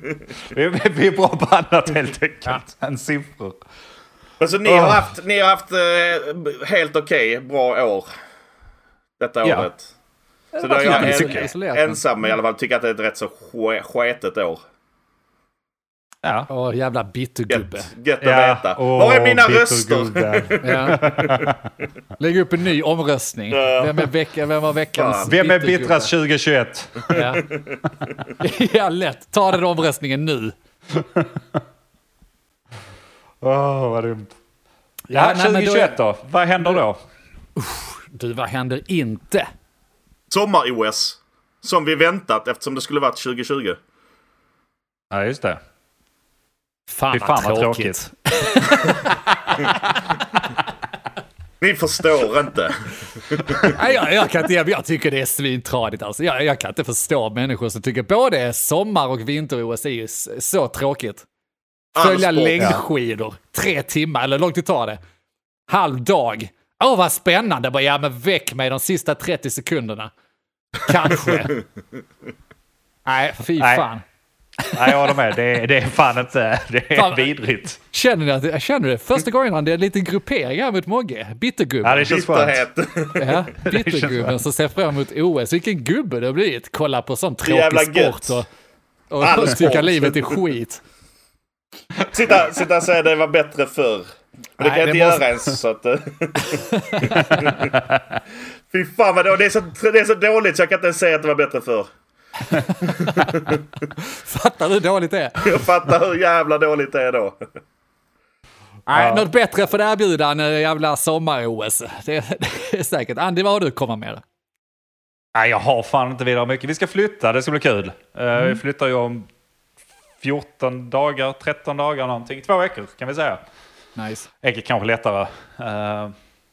vi, vi är bra på annat helt enkelt än siffror. Alltså ni har haft, ni har haft eh, helt okej, bra år. Detta Ja. året. Så då är jag jag. en, ensam i alla fall. Tycker att det är ett rätt så ske- sketet år. Ja. Åh, jävla bittergubbe. Gött, gött att veta. åh, Var är mina röster? Ja. Lägg upp en ny omröstning. Vem, är vecka, vem var veckans. Vem är bittrast 2021? Ja. ja, lätt. Ta den omröstningen nu. Åh, vad dumt. Ja, Ja, nej, men då är- 2021 då? Vad händer då? Du, vad händer inte? Sommar-OS. Som vi väntat eftersom det skulle varit 2020. Ja, just det. Fan, fan vad tråkigt. Ni förstår inte. Nej, jag, jag, kan inte, jag, tycker det är svintradigt alltså. Jag, jag kan inte förstå människor som tycker både sommar och vinter-OS är så tråkigt. Följa längdskidor, tre timmar, eller hur långt det tar det? Halv dag. Åh, vad spännande. Bara, ja, men väck mig de sista 30 sekunderna. Kanske. Nej, fy Nej. fan. Nej, jag håller med. Det är, det är fan inte... Det är Fan. vidrigt. Känner ni att jag känner det? Första gången det är en liten gruppering här mot Mogge. Bittergubben. Ja, det känns skönt. Bitterhet. Ja, bittergubben som ser fram emot OS. Vilken gubbe det har blivit. Kolla på sån jävla tråkig sport och, och, och tycka livet är skit. Sitta, sitta och säga det var bättre förr. Men det Nej, kan jag inte det måste- göra ens så att... Fy fan vad då, det, är så, det är så dåligt så jag kan inte ens säga att det var bättre förr. Fattar du hur dåligt det är? Jag fattar hur jävla dåligt det är då. Nej, något bättre för att erbjuda än eh, jävla sommar-OS. Det, det är säkert. Andy, vad har du att komma med? Nej, jag har fan inte vidare mycket. Vi ska flytta, det ska bli kul. Eh, Mm. Vi flyttar ju om 14 dagar, 13 dagar någonting. Två veckor kan vi säga. Nice. Är kanske lättare. Eh,